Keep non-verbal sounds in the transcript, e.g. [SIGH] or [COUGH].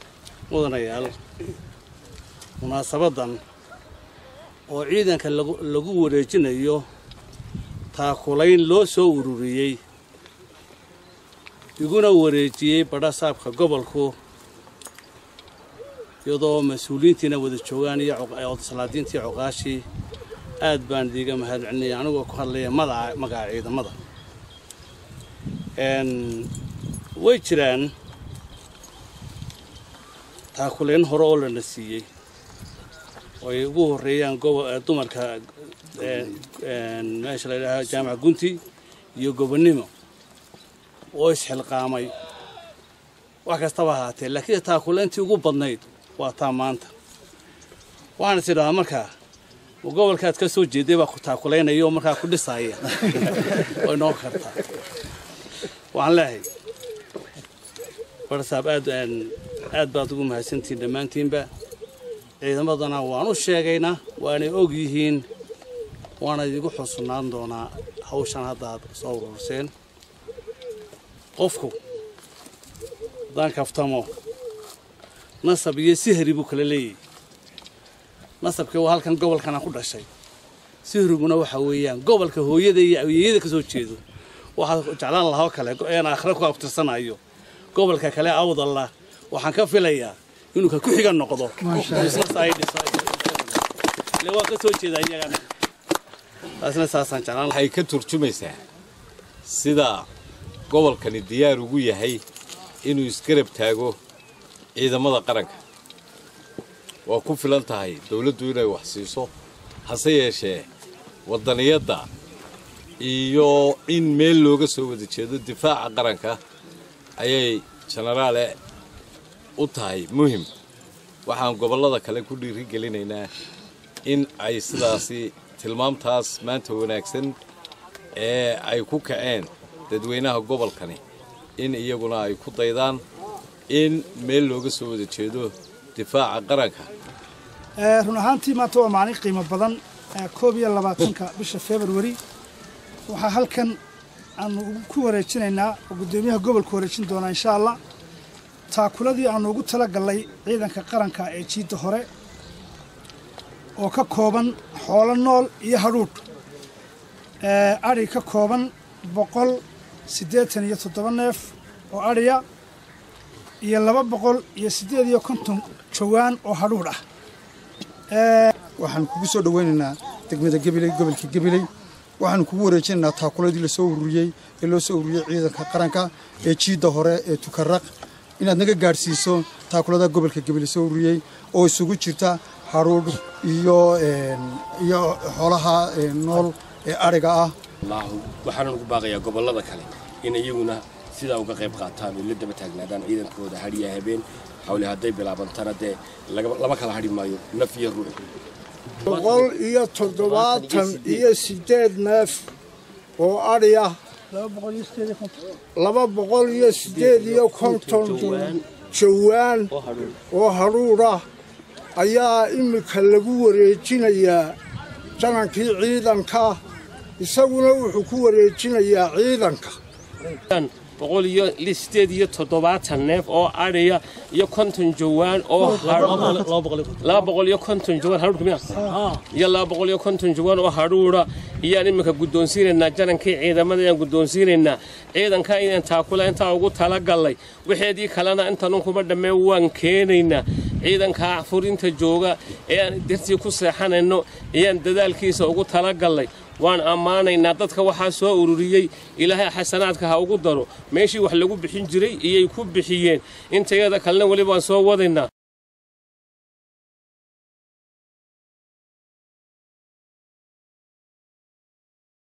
mudanayaal munaasabadan oo ciidanka lagu wareejinayo taakulayn loo soo ururiyey iguna wareejiyey badhasaabka gobolku iyadoo mas'uuliyiintiina wada joogaan iyo salaadiintii coqaashii aad baan idiiga mahad celinaya anigoo ku hadlaya magaca ciidamada. Way jiraan. Taakulayn hore oo lana siiyey oo ay ugu horreeyaan dumarka meesha la ydhaha jaamaca gunti iyo gobonnimo oo isxilqaamay wax kastaba ahaatee laakiin taakulayntii ugu badnayd waa taa maanta. Waxaan is idhahaa markaa gobolkaad ka soo jeeday baa ku taakulaynaya oo markaa ku dhisaaya [LAUGHS] way noqon kartaa. Waxaan leehay barsaab aad aad baad ugu mahadsantihiin dhammaantiinba. Ciidamadana waan u sheegaynaa waanay og yihiin waana idigu xusunaan doonaa hawshan haddaad soo ururseen qofku haddaan kaftamo. Nasab iyo sihri buu kala leeyahy nasabkii waa halkan gobolkana ku dhashay. Sihriguna waxa weeyaan gobolka hooyada iyo ayeeyada ka soo jeedo. Waxaad jeclaan lahaa oo kale een aakhira ku abtirsanayo. Gobolka kale awdalla waxaan ka filayaa inuu ka ku xiga noqdo waa ka soo jeeda iyagana. Taasna saasaan jeclaan waxay ka turjumaysaa sida gobolkani diyaar ugu yahay inuu isgarab taago ciidamada qaranka. Waa ku filan tahay dawladdu inay wax siiso hase yeeshee waddaniyadda iyo in meel looga soo wada jeedo difaaca qaranka ayay jenaraale u tahay muhiim waxaan gobollada kale ku dhiirigelinaynaa in ay sidaasi tilmaamtaas maanta wanaagsan ee ay ku kaceen dadweynaha gobolkani in iyaguna ay ku daydaan in meel looga soo wada jeedo difaaca qaranka. Run ahaantii maanta waa maalin qiimo badan. Koob iyo labaatanka bisha februari waxaa halkan aanu ku wareejinaynaa oo guddoomiyaha gobolku wareejin doonaa insha allah taakuladii aanu ugu tala gallay ciidanka qaranka ee jiidda hore oo ka kooban xoolo nool iyo hadhuudh. Adhi ka kooban boqol siddeetan iyo toddoba neef oo adhiya iyo laba boqol iyo siddeed iyo konton jawaan oo hadhuudh ah. Waxaanu kugu soo dhowaynaynaa degmada gabiley gobolka gabiley waxaanu kugu wareejinaynaa taakuladii la soo ururiyey ee loo soo ururiyey ciidanka qaranka ee jiidda hore ee tukaraq. Inaad naga gaadhsiiso taakulada gobolka gabiley soo ururiyey oo isugu jirta hadhuudh iyo iyo xoolaha nool ee adhiga ah waxaana ugu baaqayaa gobollada kale in iyaguna sidaa uga qayb qaataan oo la daba taagnaadaan ciidankooda hadhiya habeen. Hawle hadday bilaabantana dee lama kala hadhi maayo naf iyo ruux. Boqol iyo toddobaatan iyo siddeed neef oo adhi laba boqol iyo siddeed iyo konton jawaan oo hadhuudh ah ayaa iminka lagu wareejinayaa janankii ciidanka isaguna wuxuu ku wareejinayaa ciidanka. Boqol iyo sideed iyo toddobaatan neef oo adhiya iyo konton jawaan oo laba boqol iyo konton. jawaan hadhuudh miya iyo laba boqol iyo konton jawaan oo hadhuudha iyaan iminka guddoonsiinaynaa janankii ciidamada ayaan guddoonsiinaynaa ciidanka inaan taakula intaa ugu talagallay waxeedii kalena intanun kuma dhammee waan keenaynaa. Ciidankaa furinta jooga ee aan dartii ku seexanayno ayaan dadaalkiisa ugu talagallay waan ammaanaynaa. Dadka waxaa soo ururiyey ilaahay xasanaadka ha ugu daro. Meeshii wax lagu bixin jiray iyay ku bixiyeen. Intayada kalena weli waan soo wadaynaa.